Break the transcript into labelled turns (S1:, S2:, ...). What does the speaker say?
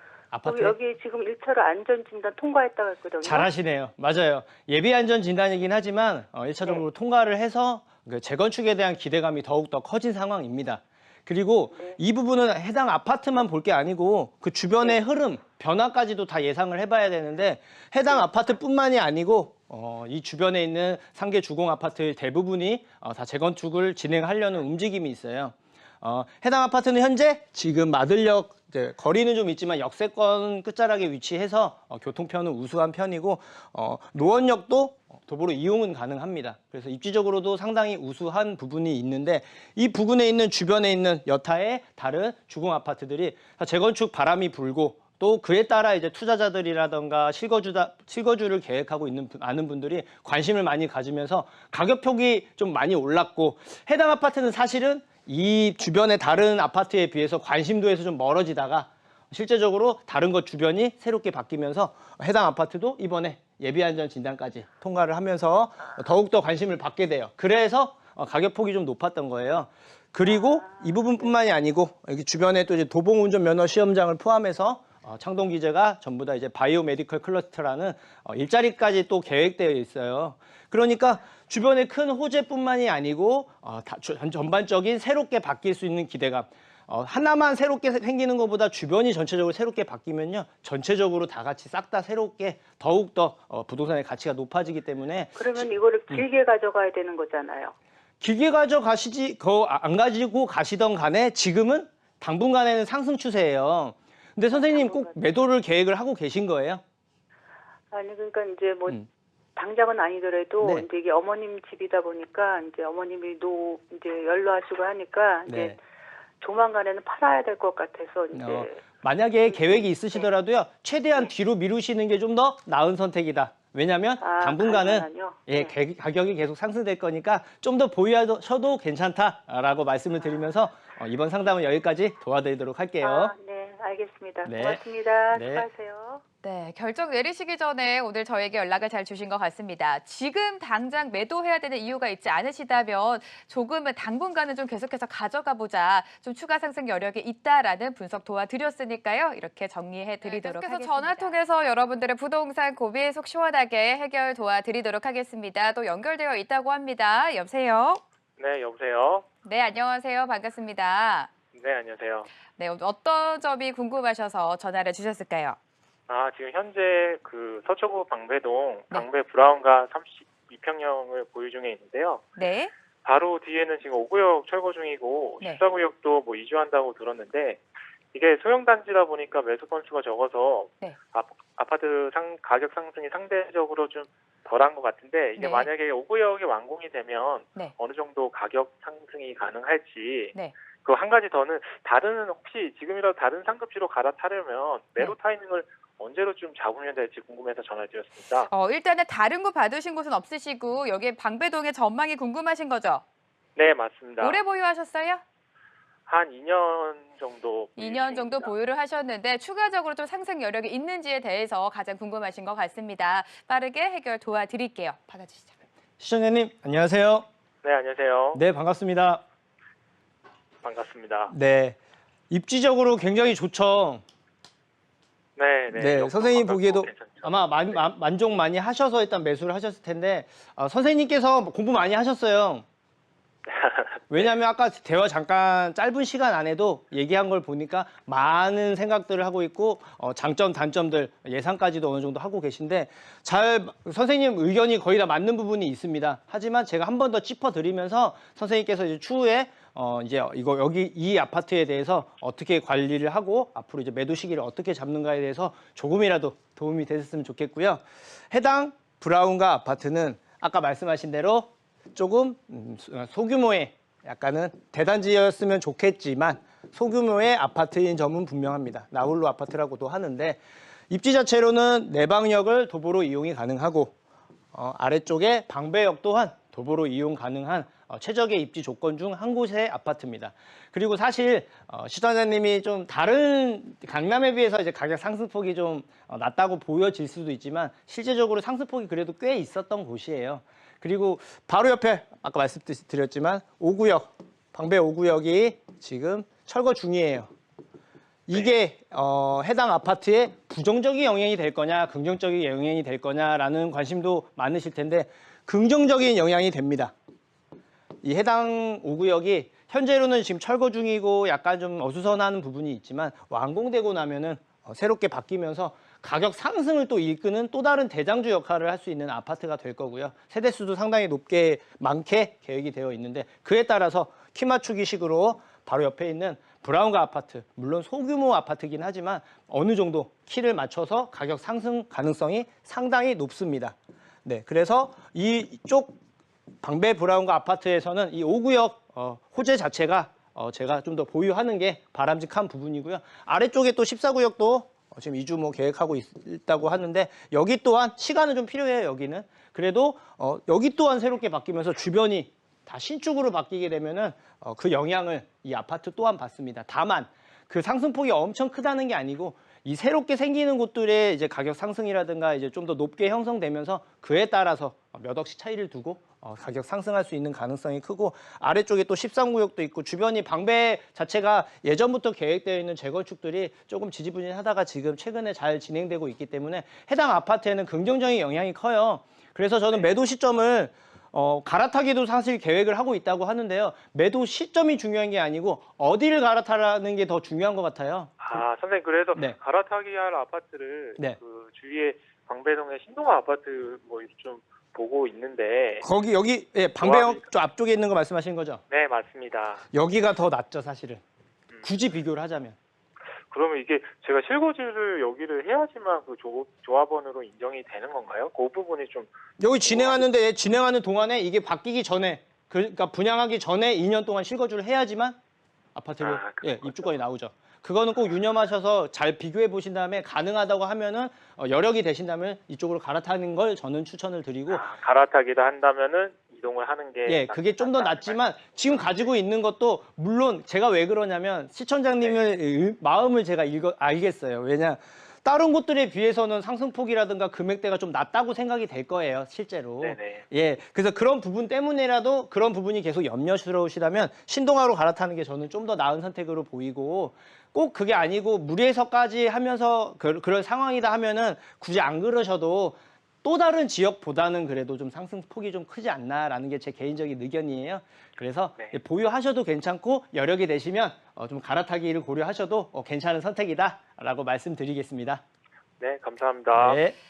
S1: 아파트
S2: 여기, 지금 1차로 안전진단 통과했다고 했거든요.
S1: 잘하시네요. 맞아요. 예비 안전 진단이긴 하지만 어, 1차적으로 통과를 해서 그 재건축에 대한 기대감이 더욱 더 커진 상황입니다. 그리고
S2: 네.
S1: 이 부분은 해당 아파트만 볼 게 아니고 그 주변의 흐름, 변화까지도 다 예상을 해봐야 되는데 해당 아파트뿐만이 아니고 어, 이 주변에 있는 상계 주공 아파트 대부분이 어, 다 재건축을 진행하려는 움직임이 있어요. 어, 해당 아파트는 현재 지금 마들역 이제 거리는 좀 있지만 역세권 끝자락에 위치해서 어, 교통편은 우수한 편이고 어, 노원역도 도보로 이용은 가능합니다. 그래서 입지적으로도 상당히 우수한 부분이 있는데 이 부근에 있는 주변에 있는 여타의 다른 주공 아파트들이 다 재건축 바람이 불고 또 그에 따라 이제 투자자들이라던가 실거주다 실거주를 계획하고 있는 분- 많은 분들이 관심을 많이 가지면서 가격 폭이 좀 많이 올랐고 해당 아파트는 사실은 이 주변의 다른 아파트에 비해서 관심도에서 좀 멀어지다가 실제적으로 다른 것 주변이 새롭게 바뀌면서 해당 아파트도 이번에 예비 안전 진단까지 통과를 하면서 더욱더 관심을 받게 돼요. 그래서 어, 가격 폭이 좀 높았던 거예요. 그리고 이 부분뿐만이 아니고 여기 주변에 또 이제 도봉 운전 면허 시험장을 포함해서 어, 창동 기재가 전부 다 이제 바이오 메디컬 클러스터라는 어, 일자리까지 또 계획되어 있어요. 그러니까 주변에 큰 호재뿐만이 아니고 전반적인 새롭게 바뀔 수 있는 기대감. 어, 하나만 새롭게 생기는 것보다 주변이 전체적으로 새롭게 바뀌면요, 전체적으로 다 같이 싹 다 새롭게 더욱 더 어, 부동산의 가치가 높아지기 때문에
S2: 그러면 이거를
S1: 음.
S2: 길게 가져가야 되는 거잖아요.
S1: 길게 가져가시지 거안 가지고 가시던 간에 지금은 당분간에는 상승 추세예요. 근데 선생님 꼭
S2: 당분간.
S1: 매도를 계획을 하고 계신 거예요?
S2: 아니 그러니까 이제 뭐
S1: 음.
S2: 당장은 아니더라도
S1: 네.
S2: 이제 이게 어머님 집이다 보니까 이제 어머님이 노 이제 연로하시고 하니까 이제
S1: 네.
S2: 조만간에는 팔아야 될 것 같아서 이제
S1: 어, 만약에 계획이 있으시더라도요, 최대한 뒤로 미루시는 게 좀 더 나은 선택이다. 왜냐하면
S2: 아,
S1: 당분간은. 예,
S2: 네.
S1: 개- 가격이 계속 상승될 거니까 좀 더 보유하셔도 괜찮다라고 말씀을 드리면서 어, 이번 상담은 여기까지 도와드리도록 할게요.
S2: 아, 네, 알겠습니다.
S1: 네.
S2: 고맙습니다.
S1: 네.
S2: 수고하세요.
S3: 네, 결정 내리시기 전에 오늘 저에게 연락을 잘 주신 것 같습니다. 지금 당장 매도해야 되는 이유가 있지 않으시다면 조금은 당분간은 좀 계속해서 가져가 보자. 좀 추가 상승 여력이 있다라는 분석 도와드렸으니까요. 이렇게 정리해 드리도록
S4: 네,
S3: 하겠습니다.
S4: 계속해서
S3: 전화 통해서 여러분들의 부동산 고민 속 시원하게 해결 도와드리도록 하겠습니다. 또 연결되어 있다고 합니다. 여보세요?
S5: 네, 여보세요.
S3: 네, 안녕하세요. 반갑습니다.
S5: 네, 안녕하세요.
S3: 네, 어떤 점이 궁금하셔서 전화를 주셨을까요?
S5: 아, 지금 현재 그 서초구 방배동
S3: 네.
S5: 방배 브라운가 32평형을 보유 중에 있는데요.
S3: 네.
S5: 바로 뒤에는 지금 5구역 철거 중이고
S3: 네.
S5: 14구역도 뭐 이주한다고 들었는데 이게 소형 단지다 보니까 매수 건수가 적어서
S3: 네.
S5: 아, 아파트 상 가격 상승이 상대적으로 좀 덜한 것 같은데 이게
S3: 네.
S5: 만약에 5구역이 완공이 되면
S3: 네.
S5: 어느 정도 가격 상승이 가능할지
S3: 네.
S5: 그 한 가지 더는 다른 혹시 지금이라도 다른 상급지로 갈아타려면 매도
S3: 네.
S5: 타이밍을 언제로 좀 잡으면 될지 궁금해서 전화드렸습니다.
S3: 어, 일단은 다른 곳 받으신 곳은 없으시고 여기 방배동의 전망이 궁금하신 거죠?
S5: 네, 맞습니다.
S3: 오래 보유하셨어요?
S5: 한 2년 정도. 보유
S3: 2년 정도. 보유를 하셨는데 추가적으로 좀 상승 여력이 있는지에 대해서 가장 궁금하신 것 같습니다. 빠르게 해결 도와드릴게요. 받아주시죠.
S1: 시청자님 안녕하세요.
S5: 네, 안녕하세요.
S1: 네, 반갑습니다.
S5: 반갑습니다.
S1: 네. 입지적으로 굉장히 좋죠.
S5: 네, 네.
S1: 네, 선생님 보기에도. 아마 만, 만- 만족 많이 하셔서 일단 매수를 하셨을 텐데 어, 선생님께서 공부 많이 하셨어요. 왜냐하면 아까 대화 잠깐 짧은 시간 안에도 얘기한 걸 보니까 많은 생각들을 하고 있고 어, 장점 단점들 예상까지도 어느 정도 하고 계신데 잘 선생님 의견이 거의 다 맞는 부분이 있습니다. 하지만 제가 한 번 더 짚어드리면서 선생님께서 이제 추후에 어 이제 이거 여기 이 아파트에 대해서 어떻게 관리를 하고 앞으로 이제 매도 시기를 어떻게 잡는가에 대해서 조금이라도 도움이 되셨으면 좋겠고요. 해당 브라운가 아파트는 아까 말씀하신 대로 조금 음, 소- 소규모의 약간은 대단지였으면 좋겠지만 소규모의 아파트인 점은 분명합니다. 나홀로 아파트라고도 하는데 입지 자체로는 내방역을 도보로 이용이 가능하고 어, 아래쪽에 방배역 또한 도보로 이용 가능한 어, 최적의 입지 조건 중 한 곳의 아파트입니다. 그리고 사실 어, 시청자님이 좀 다른 강남에 비해서 이제 가격 상승폭이 좀 어, 낮다고 보여질 수도 있지만 실제적으로 상승폭이 그래도 꽤 있었던 곳이에요. 그리고 바로 옆에 아까 말씀드렸지만 5구역 방배 5구역이 지금 철거 중이에요. 이게 어, 해당 아파트에 부정적인 영향이 될 거냐, 긍정적인 영향이 될 거냐라는 관심도 많으실 텐데 긍정적인 영향이 됩니다. 이 해당 5구역이 현재로는 지금 철거 중이고 약간 좀 어수선한 부분이 있지만 완공되고 나면은 어, 새롭게 바뀌면서 가격 상승을 또 이끄는 또 다른 대장주 역할을 할 수 있는 아파트가 될 거고요. 세대 수도 상당히 높게 많게 계획이 되어 있는데 그에 따라서 키 맞추기 식으로 바로 옆에 있는 브라운가 아파트 물론 소규모 아파트긴 하지만 어느 정도 키를 맞춰서 가격 상승 가능성이 상당히 높습니다. 네, 그래서 이쪽 방배 브라운가 아파트에서는 이 5구역 어, 호재 자체가 어, 제가 좀 더 보유하는 게 바람직한 부분이고요. 아래쪽에 또 14구역도 어, 지금 이주 뭐 계획하고 있, 있다고 하는데 여기 또한 시간은 좀 필요해요. 여기는 그래도 어, 여기 또한 새롭게 바뀌면서 주변이 다 신축으로 바뀌게 되면은 어, 그 영향을 이 아파트 또한 받습니다. 다만 그 상승폭이 엄청 크다는 게 아니고 이 새롭게 생기는 곳들의 이제 가격 상승이라든가 이제 좀 더 높게 형성되면서 그에 따라서 몇 억씩 차이를 두고 어, 가격 상승할 수 있는 가능성이 크고 아래쪽에 또 13구역도 있고 주변이 방배 자체가 예전부터 계획되어 있는 재건축들이 조금 지지부진하다가 지금 최근에 잘 진행되고 있기 때문에 해당 아파트에는 긍정적인 영향이 커요. 그래서 저는 매도 시점을 어, 갈아타기도 사실 계획을 하고 있다고 하는데요. 매도 시점이 중요한 게 아니고 어디를 갈아타라는 게 더 중요한 것 같아요.
S5: 아, 선생님 그래서
S1: 네.
S5: 갈아타기 할 아파트를
S1: 네.
S5: 그 주위에 방배동의 신동아 아파트 뭐 좀 보고 있는데
S1: 거기 여기 예, 방배역 쪽 앞쪽에 있는 거 말씀하시는 거죠?
S5: 네, 맞습니다.
S1: 여기가 더 낫죠, 사실은. 굳이 비교를 하자면.
S5: 그러면 이게 제가 실거주를 여기를 해야지만 그 조, 조합원으로 인정이 되는 건가요? 그 부분이 좀
S1: 여기 진행하는데 진행하는 동안에 이게 바뀌기 전에 그러니까 분양하기 전에 2년 동안 실거주를 해야지만 아파트를
S5: 아,
S1: 예. 입주권이 나오죠. 그거는 꼭 유념하셔서 잘 비교해 보신 다음에 가능하다고 하면은 어, 여력이 되신다면 이쪽으로 갈아타는 걸 저는 추천을 드리고
S5: 아, 갈아타기다 한다면은 이동을 하는 게
S1: 예,
S5: 낫-
S1: 그게 좀 더 낫지만 지금 가지고 있는 것도 물론 제가 왜 그러냐면 시청자님의 의- 마음을 제가 읽어 알겠어요. 왜냐 다른 곳들에 비해서는 상승폭이라든가 금액대가 좀 낮다고 생각이 될 거예요, 실제로.
S5: 네네.
S1: 예, 그래서 그런 부분 때문에라도 그런 부분이 계속 염려스러우시다면 신동하로 갈아타는 게 저는 좀 더 나은 선택으로 보이고 꼭 그게 아니고 무리해서까지 하면서 그, 그런 상황이다 하면은 굳이 안 그러셔도 또 다른 지역보다는 그래도 좀 상승폭이 좀 크지 않나라는 게 제 개인적인 의견이에요. 그래서
S5: 네.
S1: 예, 보유하셔도 괜찮고 여력이 되시면 어, 좀 갈아타기를 고려하셔도 어, 괜찮은 선택이다라고 말씀드리겠습니다.
S5: 네, 감사합니다.
S1: 네.